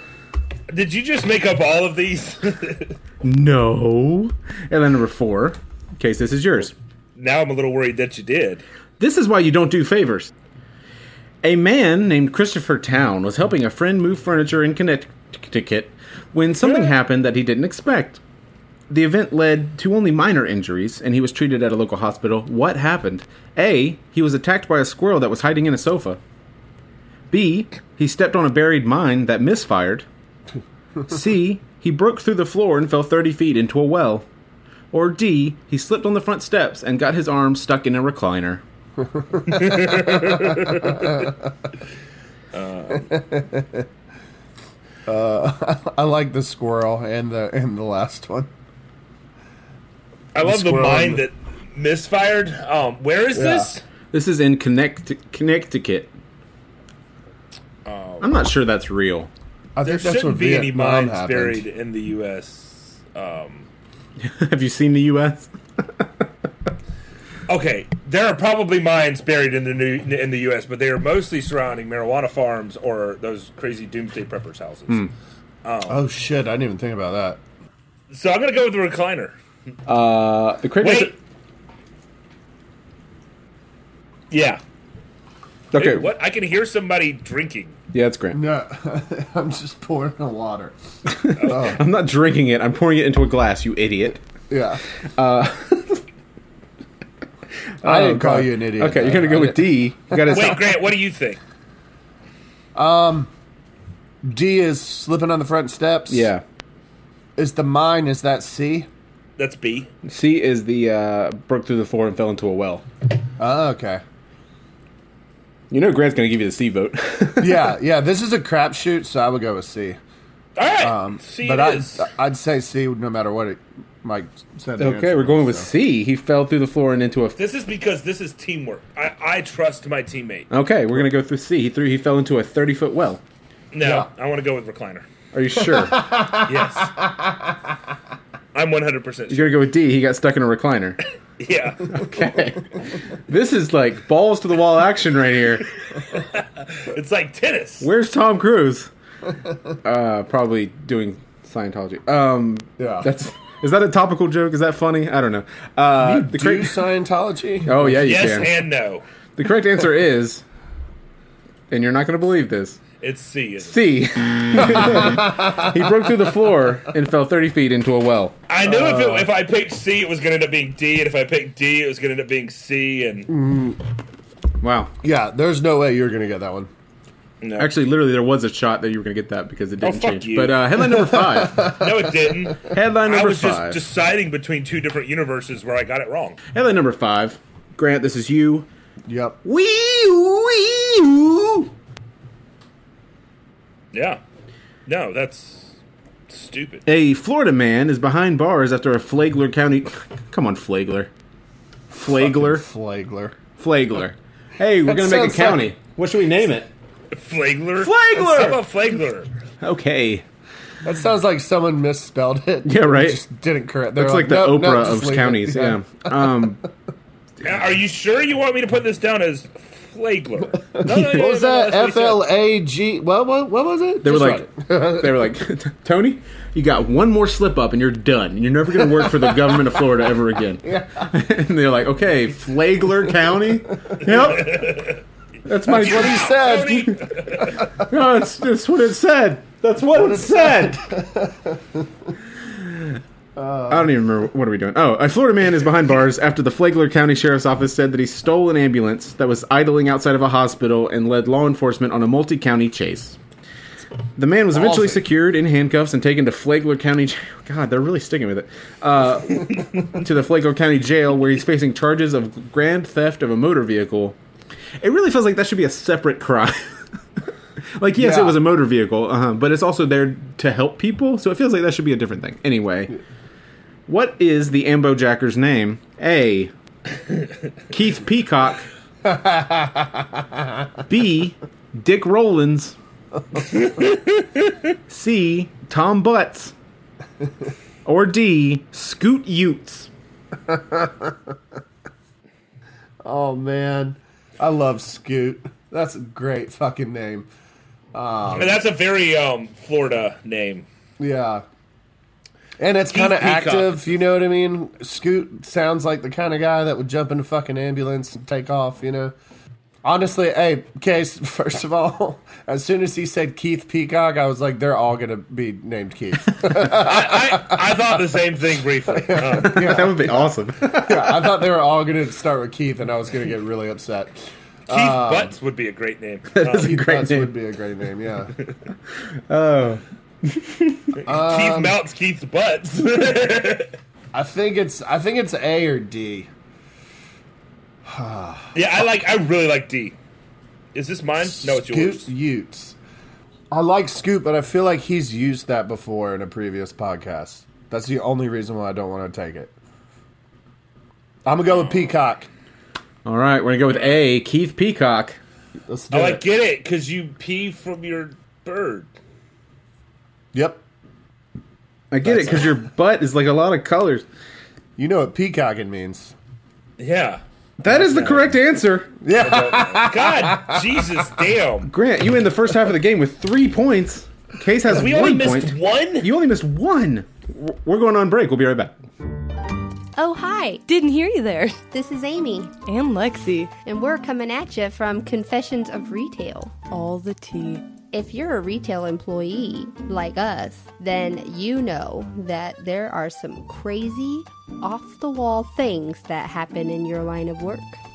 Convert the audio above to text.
Did you just make up all of these? No. And then number four, in case this is yours. now I'm a little worried that you did. This is why you don't do favors. A man named Christopher Town was helping a friend move furniture in Connecticut when something happened that he didn't expect. The event led to only minor injuries, and he was treated at a local hospital. What happened? A. He was attacked by a squirrel that was hiding in a sofa. B. He stepped on a buried mine that misfired. C. He broke through the floor and fell 30 feet into a well. Or D. He slipped on the front steps and got his arm stuck in a recliner. I like the squirrel and the and the last one. I love the squirrel mine and- that misfired. Um, where is this? This is in Connect- Connecticut. I'm not sure that's real. I There think that's where shouldn't be any Vietnam mines happened. buried in the U.S. Um, Have you seen the U.S.? okay, there are probably mines buried in the new in the U.S., but they are mostly surrounding marijuana farms Hmm. or those crazy doomsday preppers houses. Oh shit! I didn't even think about that. So I'm gonna go with the recliner. Uh, the crickets. Wait. Yeah. Okay. Dude, what? I can hear somebody drinking. Yeah, it's Grant. No, I'm just pouring the water. I'm not drinking it. I'm pouring it into a glass. You idiot. Yeah. Uh, I didn't call you an idiot. Oh, Okay, you're gonna go I with D. You gotta Wait, Grant, what do you think? D is slipping on the front steps. Yeah. Is the mine, is that C? That's B. C is the uh, broke through the floor and fell into a well. Oh, okay. You know Grant's gonna give you the C vote. Yeah, yeah, this is a crapshoot, so I would go with C. All right. Um, C but it I'd, is. I'd say C no matter what it, Mike said. the okay, answer we're going was, with C. He fell through the floor and into a. This is because this is teamwork. I, I trust my teammate. Okay, we're gonna go through C. He threw. He fell into a 30 foot well. No, Yeah. I want to go with recliner. Are you sure? Yes. I'm 100% sure. you're gonna go with D. He got stuck in a recliner. Yeah. Okay. this is like balls to the wall action right here. It's like tennis. Where's Tom Cruise? Uh, probably doing Scientology. Um, Yeah. that's is that a topical joke? Is that funny? I don't know. Uh, the Do correct, Scientology? oh yeah, you yes can. and no. the correct answer is, and you're not going to believe this. It's C. isn't it? C. he broke through the floor and fell 30 feet into a well. I knew if, Uh. it, if I picked C, it was going to end up being D, and if I picked D, it was going to end up being C. And Wow. Yeah, there's no way you're going to get that one. no, Actually, literally, there was a shot that you were going to get that because it didn't Oh, fuck change. you. But uh, headline number five. no, it didn't. headline I number was five. just deciding between two different universes where I got it wrong. Headline number five. Grant, this is you. Yep. Wee wee. Yeah. No, that's stupid. A Florida man is behind bars after a Flagler County. Come on, Flagler. Flagler. Flagler. Flagler. Hey, we're That going to make a sounds like- county. What should we name it? Flagler? Flagler! How about Flagler? Okay. That sounds like someone misspelled it. Yeah, right. Just didn't correct. They're It's like the "Nope, nope, Oprah just of leave it." counties. Yeah. Um, Are you sure you want me to put this down as Flagler? No, no, no, no, What was no, that? that's F what he said. L A G. What? What? What was it? they were Just like, they were like, Tony, you got one more slip up and you're done. You're never going to work for the government of Florida ever again. and they're like, okay, Flagler County. Yep. That's my. what he said. Tony, No, it's that's what it said. That's what, it said. I don't even remember what are we doing. Oh, a Florida man is behind bars after the Flagler County Sheriff's Office said that he stole an ambulance that was idling outside of a hospital and led law enforcement on a multi-county chase. The man was eventually Ballsy. secured in handcuffs and taken to Flagler County. j- God, they're really sticking with it. Uh, to the Flagler County Jail, where he's facing charges of grand theft of a motor vehicle. It really feels like that should be a separate crime. Like yes, Yeah. it was a motor vehicle, uh but it's also there to help people, so it feels like that should be a different thing. Anyway, what is the Ambo Jacker's name? A. Keith Peacock. B. Dick Rollins. C. Tom Butts. Or D. Scoot Utes. Oh man, I love Scoot. That's a great fucking name. That's a very um, Florida name. Yeah. And it's kind of Peacock. active, you know what I mean? Scoot sounds like the kind of guy that would jump in a fucking ambulance and take off, you know? Honestly, hey, Case, first of all, as soon as he said Keith Peacock, I was like, they're all going to be named Keith. I, I, I thought the same thing briefly. Uh, That would be awesome. Yeah, I thought they were all going to start with Keith, and I was going to get really upset. Keith Um, Butts would be a great name. Uh, Keith Great Butts name. would be a great name, yeah. Um, Keith Mounts, Keith Butts. I think it's I think it's A or D. yeah, I like. I really like D. Is this mine? No, it's yours. Scoot Utes. I like Scoot, but I feel like he's used that before in a previous podcast. That's the only reason why I don't want to take it. I'm gonna go with Peacock. All right, we're gonna go with A. Keith Peacock. Let's do Oh, I it. get it because you pee from your bird. Yep. I get it because your butt is like a lot of colors. You know what peacocking means. Yeah. That is the correct answer. God, Jesus, damn. Grant, you in the first half of the game with three points. Case has We one only missed point. one. You only missed one. W- We're going on break. We'll be right back. Oh, hi. Didn't hear you there. This is Amy, And Lexi. and we're coming at you from Confessions of Retail. All the tea. If you're a retail employee like us, then you know that there are some crazy, off the wall things that happen in your line of work.